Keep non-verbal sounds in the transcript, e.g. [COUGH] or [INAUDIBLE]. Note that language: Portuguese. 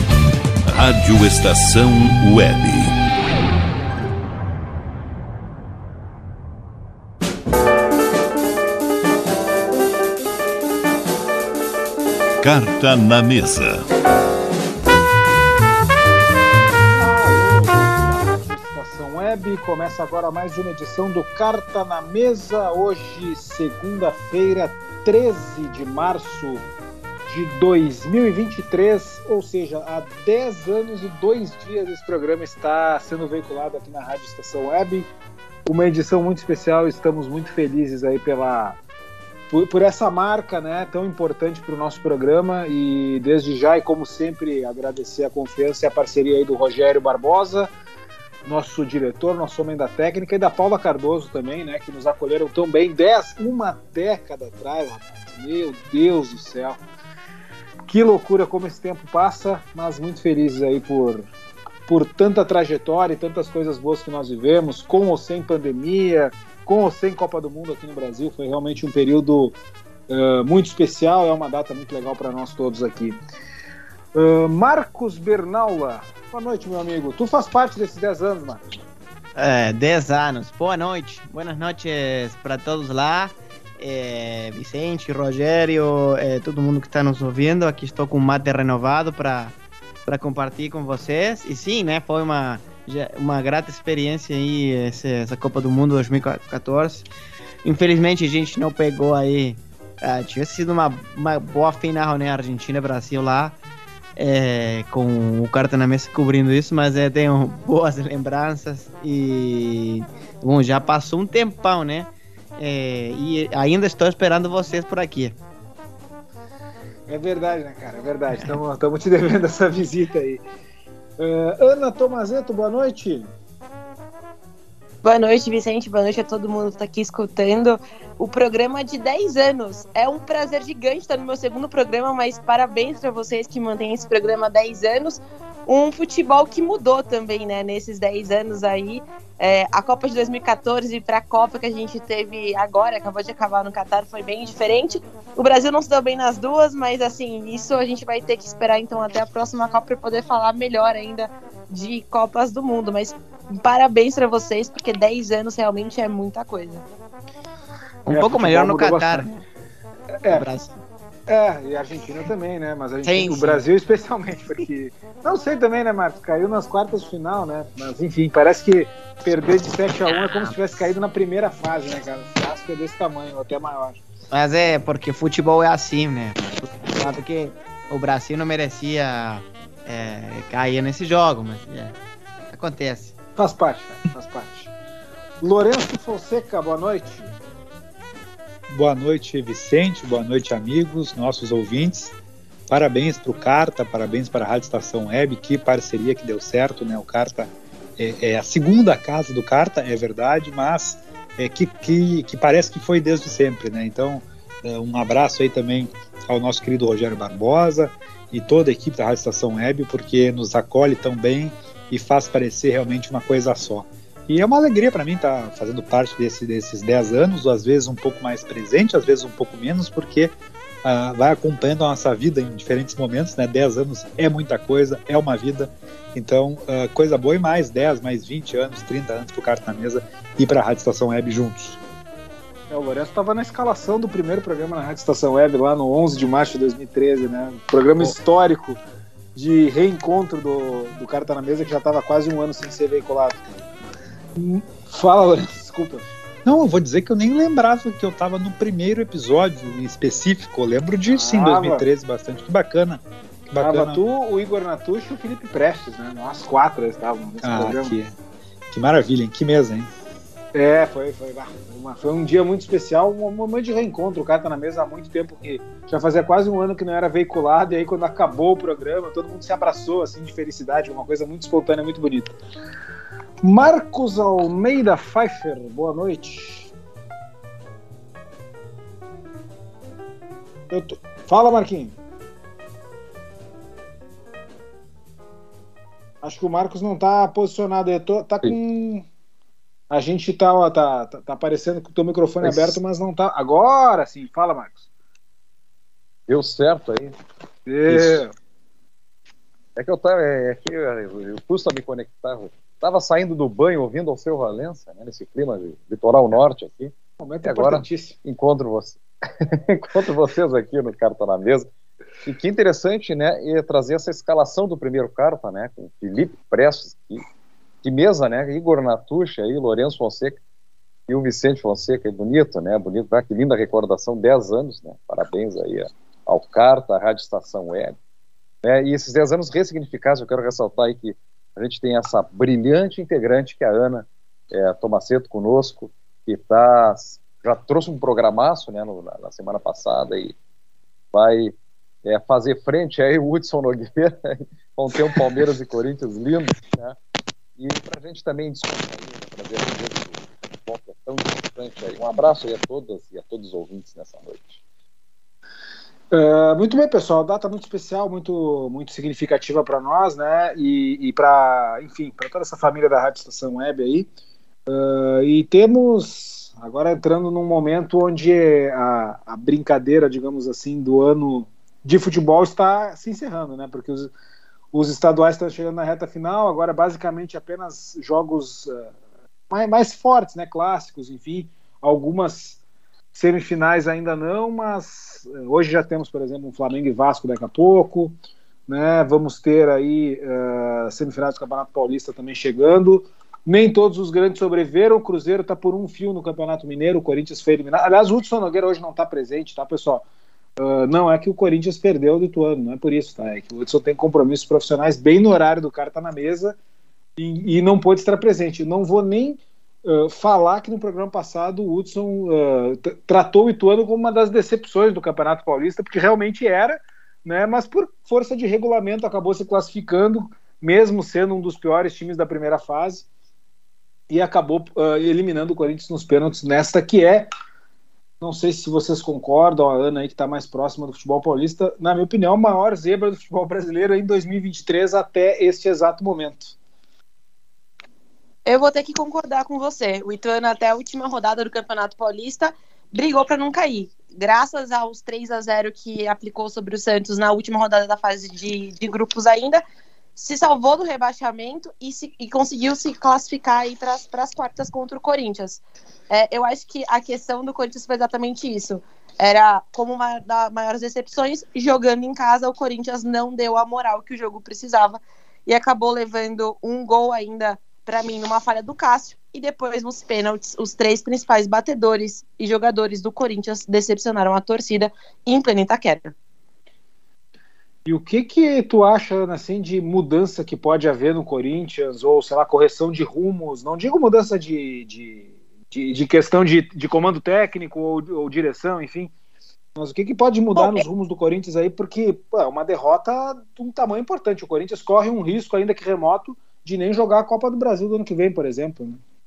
Rádio Estação Web. Carta na Mesa. Começa agora mais uma edição do Carta na Mesa. Hoje, segunda-feira, 13 de março de 2023, ou seja, há 10 anos e 2 dias esse programa está sendo veiculado aqui na Rádio Estação Web. Uma edição muito especial, estamos muito felizes aí pela por, por essa marca, né, tão importante para o nosso programa e desde já e como sempre agradecer a confiança e a parceria aí do Rogério Barbosa, nosso diretor, nosso homem da técnica e da Paula Cardoso também, né, que nos acolheram tão bem dez, uma década atrás, rapaz. Meu Deus do céu. Que loucura como esse tempo passa, mas muito felizes aí por, por tanta trajetória e tantas coisas boas que nós vivemos, com ou sem pandemia, com ou sem Copa do Mundo aqui no Brasil. Foi realmente um período uh, muito especial, é uma data muito legal para nós todos aqui. Uh, Marcos Bernaula, boa noite, meu amigo. Tu faz parte desses 10 anos, Marcos? É, 10 anos. Boa noite. Boas noites para todos lá é, Vicente, Rogério, é, todo mundo que está nos ouvindo. Aqui estou com o mate renovado para compartilhar com vocês. E sim, né, foi uma uma grata experiência aí essa, essa Copa do Mundo 2014. Infelizmente a gente não pegou aí. Uh, tinha sido uma, uma boa final, né? Argentina Brasil lá. É, com o carta na mesa cobrindo isso, mas é, tenho [LAUGHS] boas lembranças e bom, já passou um tempão, né? É, e ainda estou esperando vocês por aqui. É verdade, né, cara? É verdade. Estamos te devendo essa visita aí. Uh, Ana Tomazeto, boa noite. Boa noite, Vicente. Boa noite a todo mundo que está aqui escutando o programa de 10 anos. É um prazer gigante estar no meu segundo programa, mas parabéns para vocês que mantêm esse programa há 10 anos um futebol que mudou também, né, nesses 10 anos aí. É, a Copa de 2014 para a Copa que a gente teve agora, acabou de acabar no Catar, foi bem diferente. O Brasil não se deu bem nas duas, mas assim, isso a gente vai ter que esperar então até a próxima Copa para poder falar melhor ainda de Copas do Mundo. Mas parabéns para vocês, porque 10 anos realmente é muita coisa. Um é, pouco melhor no Catar. É, Brasil. É, e a Argentina também, né? Mas a Argentina, sim, sim. o Brasil especialmente, porque. [LAUGHS] Não sei também, né, Marcos? Caiu nas quartas de final, né? Mas enfim, parece que perder de 7 a 1 é como se tivesse caído na primeira fase, né, cara? O clássico é desse tamanho, até maior. Mas é, porque futebol é assim, né? Sabe que o Brasil não merecia é, cair nesse jogo, mas é, acontece. Faz parte, faz parte. Lourenço Fonseca, boa noite. Boa noite, Vicente. Boa noite, amigos, nossos ouvintes. Parabéns para o Carta, parabéns para a Rádio Estação Web. Que parceria que deu certo, né? O Carta é, é a segunda casa do Carta, é verdade, mas é que, que, que parece que foi desde sempre, né? Então, é, um abraço aí também ao nosso querido Rogério Barbosa e toda a equipe da Rádio Estação Web, porque nos acolhe tão bem e faz parecer realmente uma coisa só. E é uma alegria para mim estar tá fazendo parte desse, desses 10 anos, às vezes um pouco mais presente, às vezes um pouco menos, porque uh, vai acompanhando a nossa vida em diferentes momentos, né? 10 anos é muita coisa, é uma vida. Então, uh, coisa boa e mais 10, mais 20 anos, 30 anos para o Carta na Mesa e para a Rádio Estação Web juntos. É, o Lourenço estava na escalação do primeiro programa na Rádio Estação Web, lá no 11 de março de 2013, né? programa histórico de reencontro do, do Carta na Mesa, que já estava quase um ano sem ser veiculado. Fala, Lourenço, desculpa. Não, eu vou dizer que eu nem lembrava que eu estava no primeiro episódio em específico. Eu lembro disso em 2013 bastante. Que bacana. Que bacana. Tava tu, o Igor Natucci e o Felipe Prestes, né? Nós quatro estavam nesse ah, programa. Que, que maravilha, hein? Que mesa, hein? É, foi, foi, uma, foi um dia muito especial, um momento de reencontro. O cara tá na mesa há muito tempo que já fazia quase um ano que não era veiculado, e aí quando acabou o programa, todo mundo se abraçou assim de felicidade, uma coisa muito espontânea, muito bonita. Marcos Almeida Pfeiffer, boa noite. Tô... Fala, Marquinhos. Acho que o Marcos não tá posicionado. Eu tô, tá com. A gente tá, tá, tá, tá aparecendo com o teu microfone Mas- aberto, mas não tá. Agora sim, fala, Marcos. Deu certo aí. É, É que eu tava. É que eu, custa me conectar. Eu tava saindo do banho ouvindo ao seu Valença, né, nesse clima de litoral norte aqui. momento E agora? importantíssimo. Encontro, você, [LAUGHS] encontro vocês aqui no Carta na Mesa. E que interessante, né? É trazer essa escalação do primeiro carta, né? Com Felipe Prestes, que, que mesa, né? Igor Natucha aí, Lourenço Fonseca e o Vicente Fonseca, é bonito, né? Bonito, ah, que linda recordação, 10 anos, né? Parabéns aí ao Carta, à Rádio Estação Web. Né? E esses 10 anos ressignificados, eu quero ressaltar aí que a gente tem essa brilhante integrante que é a Ana é, Tomaceto conosco, que tá, já trouxe um programaço né, no- na, na semana passada e vai é, fazer frente aí o Hudson Nogueira, vão ter um Palmeiras e Corinthians lindo, né? E para a gente também descontrair, né, trazer a do que é tão importante aí. Um abraço aí a todas e a todos os ouvintes nessa noite. Uh, muito bem, pessoal. Data muito especial, muito, muito significativa para nós, né? E, e para, enfim, para toda essa família da Rádio Estação Web aí. Uh, e temos agora entrando num momento onde a, a brincadeira, digamos assim, do ano de futebol está se encerrando, né? Porque os, os estaduais estão chegando na reta final. Agora, basicamente, apenas jogos uh, mais, mais fortes, né? Clássicos, enfim, algumas semifinais ainda não, mas eh, hoje já temos, por exemplo, um Flamengo e Vasco daqui a pouco, né? Vamos ter aí uh, semifinais do Campeonato Paulista também chegando. Nem todos os grandes sobreviveram. O Cruzeiro está por um fio no Campeonato Mineiro. O Corinthians foi eliminado. Aliás, o Hudson Nogueira hoje não está presente, tá, pessoal? Uh, não é que o Corinthians perdeu do Ituano, não é por isso, tá? É que o Hudson tem compromissos profissionais bem no horário do cara tá na mesa e, e não pôde estar presente. Não vou nem Uh, falar que no programa passado o Hudson uh, tratou o Ituano como uma das decepções do Campeonato Paulista, porque realmente era, né, mas por força de regulamento acabou se classificando, mesmo sendo um dos piores times da primeira fase, e acabou eliminando o Corinthians nos pênaltis nesta que é, não sei se vocês concordam, a Ana aí que está mais próxima do futebol paulista, na minha opinião, a maior zebra do futebol brasileiro em 2023 até este exato momento. Eu vou ter que concordar com você. O Ituano, até a última rodada do Campeonato Paulista, brigou para não cair. Graças aos 3 a 0 que aplicou sobre o Santos na última rodada da fase de, de grupos ainda, se salvou do rebaixamento e, se, e conseguiu se classificar aí para as quartas contra o Corinthians. É, eu acho que a questão do Corinthians foi exatamente isso. Era como uma das maiores decepções, jogando em casa, o Corinthians não deu a moral que o jogo precisava e acabou levando um gol ainda para mim, numa falha do Cássio, e depois nos pênaltis, os três principais batedores e jogadores do Corinthians decepcionaram a torcida em plena Itaquera. E o que que tu acha, Ana, assim, de mudança que pode haver no Corinthians, ou, sei lá, correção de rumos, não digo mudança de, de, de, de questão de, de comando técnico ou, ou, direção, enfim, mas o que que pode mudar nos rumos do Corinthians aí, porque pô, é uma derrota de um tamanho importante, o Corinthians corre um risco, ainda que remoto, de nem jogar a Copa do Brasil do ano que vem, por exemplo. Né?